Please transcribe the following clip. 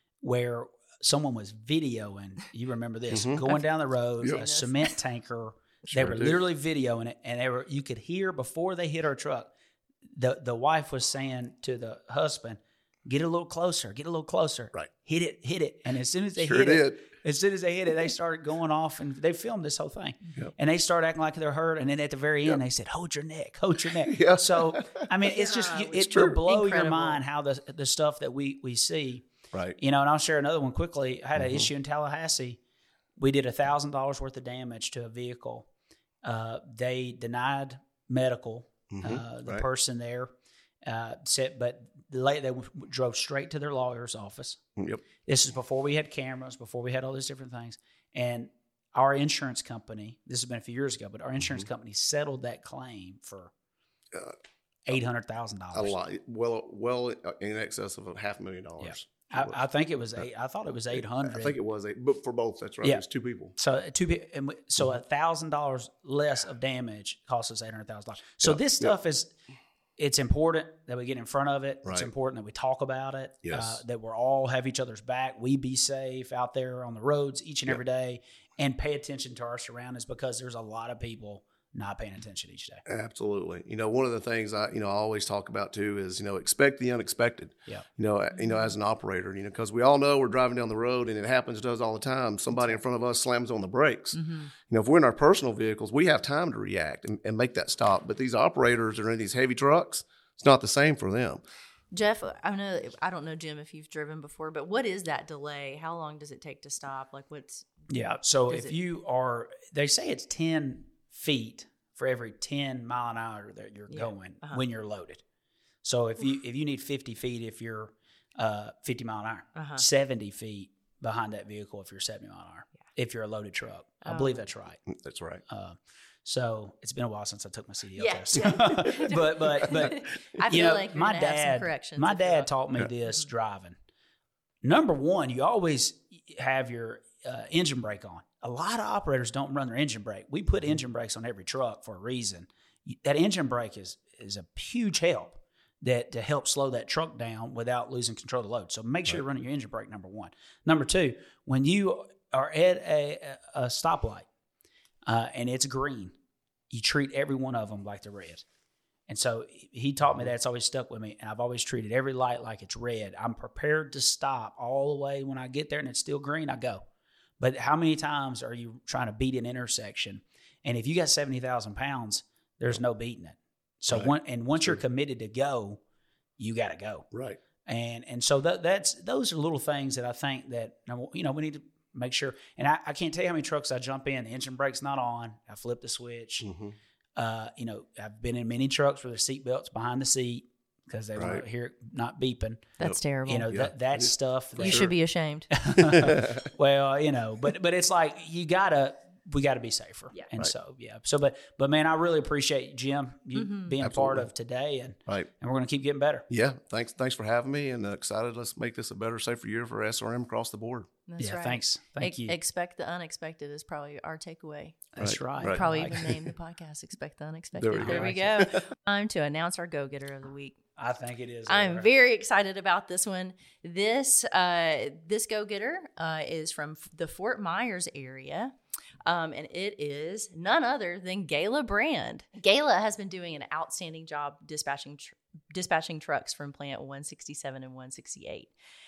where someone was videoing. You remember this? Mm-hmm. Going down the road, yep. a cement tanker. Sure they were do. literally videoing it, and they were. You could hear before they hit our truck. The the wife was saying to the husband, "Get a little closer. Get a little closer. Right. Hit it. Hit it." And as soon as they sure hit did. it, as soon as they hit it, they started going off, and they filmed this whole thing. Yep. And they started acting like they're hurt, and then at the very end, yep. they said, "Hold your neck. Hold your neck." yeah. So I mean, it's just yeah, it, will blow Incredible. your mind how the the stuff that we we see Right. You know, and I'll share another one quickly. I had mm-hmm. an issue in Tallahassee. We did a thousand dollars worth of damage to a vehicle. Uh, they denied medical. Mm-hmm. Uh, the right. person there uh, said, but they drove straight to their lawyer's office. Yep. This is before we had cameras, before we had all these different things, and our insurance company. This has been a few years ago, but our insurance mm-hmm. company settled that claim for uh, eight hundred thousand dollars. A lot, well, well in excess of a half a million dollars. I, I, think it was eight. I thought it was eight hundred. I think it was eight, but for both, that's right. Yeah. It was two people. So two people, so a thousand dollars less of damage costs us eight hundred thousand dollars. So yep. this stuff yep. is, it's important that we get in front of it. Right. It's important that we talk about it. Yes. Uh, that we're all have each other's back. We be safe out there on the roads each and yep. every day, and pay attention to our surroundings because there's a lot of people not paying attention each day. Absolutely. You know, one of the things I, you know, I always talk about too is, you know, expect the unexpected. Yeah. You know, you know, as an operator, you know, because we all know we're driving down the road and it happens to us all the time. Somebody in front of us slams on the brakes. Mm-hmm. You know, if we're in our personal vehicles, we have time to react and, and make that stop. But these operators are in these heavy trucks. It's not the same for them. Jeff, I know I don't know Jim if you've driven before, but what is that delay? How long does it take to stop? Like what's Yeah, so if it, you are they say it's 10 feet for every 10 mile an hour that you're yeah. going uh-huh. when you're loaded. So if you if you need 50 feet if you're uh, 50 mile an hour, uh-huh. 70 feet behind that vehicle if you're 70 mile an hour. Yeah. If you're a loaded truck, I oh. believe that's right. Mm, that's right. Uh, so it's been a while since I took my CDL yeah. test. but but but you know, like my dad my dad taught me this driving. Number one, you always have your uh, engine brake on. A lot of operators don't run their engine brake. We put engine brakes on every truck for a reason. That engine brake is is a huge help that to help slow that truck down without losing control of the load. So make sure right. you're running your engine brake. Number one. Number two, when you are at a, a stoplight uh, and it's green, you treat every one of them like they're red. And so he taught me mm-hmm. that. It's always stuck with me. And I've always treated every light like it's red. I'm prepared to stop all the way when I get there and it's still green, I go. But how many times are you trying to beat an intersection? And if you got 70,000 pounds, there's no beating it. So right. one, and once you're committed to go, you got to go. Right. And and so that, that's those are little things that I think that you know we need to make sure. And I, I can't tell you how many trucks I jump in, the engine brake's not on, I flip the switch. Mm-hmm. Uh, you know, I've been in many trucks where the seat belts behind the seat because they right. want to hear not beeping. That's yep. terrible. You know that that stuff. That, you should be ashamed. well, you know, but but it's like you gotta we got to be safer. Yeah. And right. so, yeah. So, but, but man, I really appreciate Jim you mm-hmm. being Absolutely. part of today, and right, and we're going to keep getting better. Yeah. Thanks. Thanks for having me, and uh, excited. Let's make this a better, safer year for SRM across the board. That's yeah. Right. Thanks. Thank e- you. Expect the unexpected is probably our takeaway. That's right. right. Probably even name the podcast "Expect the Unexpected." There we there. We go. Time to announce our Go Getter of the week. I think it is. I'm very excited about this one. This uh, this go getter uh, is from the Fort Myers area. Um, and it is none other than Gayla Brand. Gayla has been doing an outstanding job dispatching tr- dispatching trucks from plant 167 and 168.